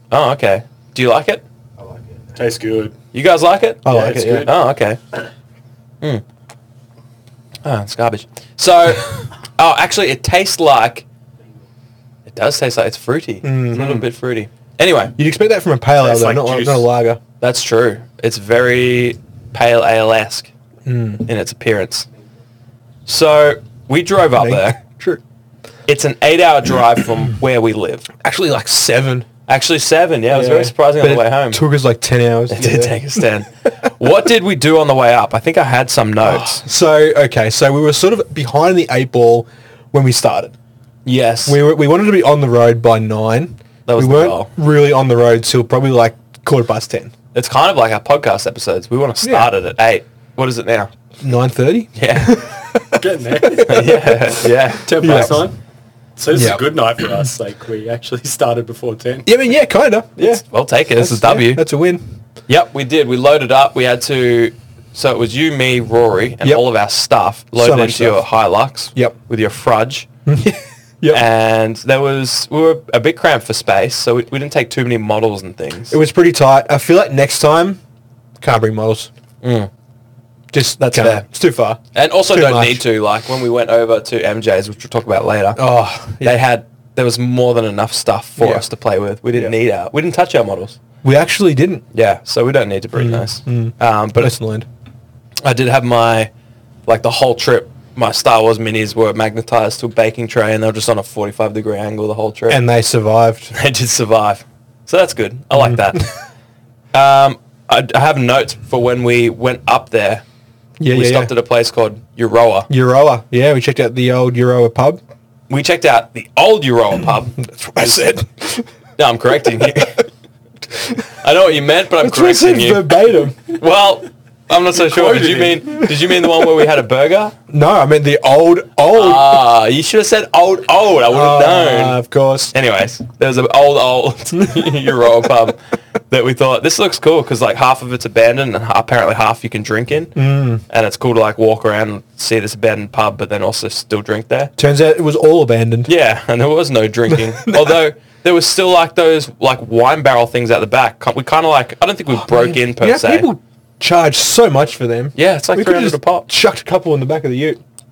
Oh, okay. Do you like it? Tastes good. You guys like it? I Yeah, like it's it. yeah. good. Oh, okay. Mm. Oh, it's garbage. So, oh, actually, it tastes like. It does taste like it's fruity. It's a Mm-hmm. little bit fruity. Anyway, You'd expect that from a pale ale, Tastes though, like not, like- juice. not a lager. that's true. It's very pale ale esque Hmm, in its appearance. So we drove up there. True. It's an eight-hour drive from where we live. Actually, like seven. Actually, seven. Yeah, it was Yeah. very surprising on But the way it home. Took us like ten hours. It did take a stand. what did we do on the way up? I think I had some notes. So okay, so we were sort of behind the eight ball when we started. Yes. We were, we wanted to be on the road by nine. That was we the weren't goal. really on the road till probably like quarter past ten. It's kind of like our podcast episodes. We want to start Yeah. it at eight. What is it now? Nine thirty. Yeah. Getting there. yeah. Yeah. ten Yeah. past nine. So this is Yeah. a good night for us. Like we actually started before ten. Yeah, I mean, yeah, kinda. Yeah, Well, take it. This is That's- W. yeah, that's a win. yep. We did. We loaded up. We had to. So it was you, me, Rory, and Yep. all of our stuff loaded much into your stuff. Hilux. Yep. With your fudge. Yeah, and there was we were a bit cramped for space, so we, we didn't take too many models and things. it was pretty tight. I feel like next time, can't bring models. Just that's Mm. fair. It's too far. and also too don't much. need to. Like when we went over to MJ's, which we'll talk about later. Oh, They had there was more than enough stuff for Yeah. us to play with. We didn't Yeah. need our we didn't touch our models. we actually didn't. Yeah, so we don't need to Mm. breed those. Um, but Lesson learned. I did have my, like the whole trip, my Star Wars minis were magnetized to a baking tray and they were just on a 45 degree angle the whole trip. And they survived. they did survive. So that's good. I Mm. like that. um, I, I have notes for when we went up there. Yeah, we yeah, stopped yeah. at a place called Euroa. Euroa. Yeah, we checked out the old Euroa pub. We checked out the old Euroa pub. That's I said. No, I'm correcting you. I know what you meant, but I'm correcting you. verbatim. Well, I'm not so sure. Did quoted you him. mean did you mean the one where we had a burger? No, I meant the old, old. Ah, you should have said old old. I would have Ah, known. Of course. Anyways, there was an old old Euro pub that we thought this looks cool because like half of it's abandoned and apparently half you can drink in, mm. and it's cool to like walk around and see this abandoned pub, but then also still drink there. Turns out it was all abandoned. Yeah, and there was no drinking. Although there was still like those like wine barrel things out the back. Ki- We kind of like I don't think we broke in per Oh, yeah, se. people charge so much for them. Yeah, it's like we could 300 just a pop. Chucked a couple in the back of the ute.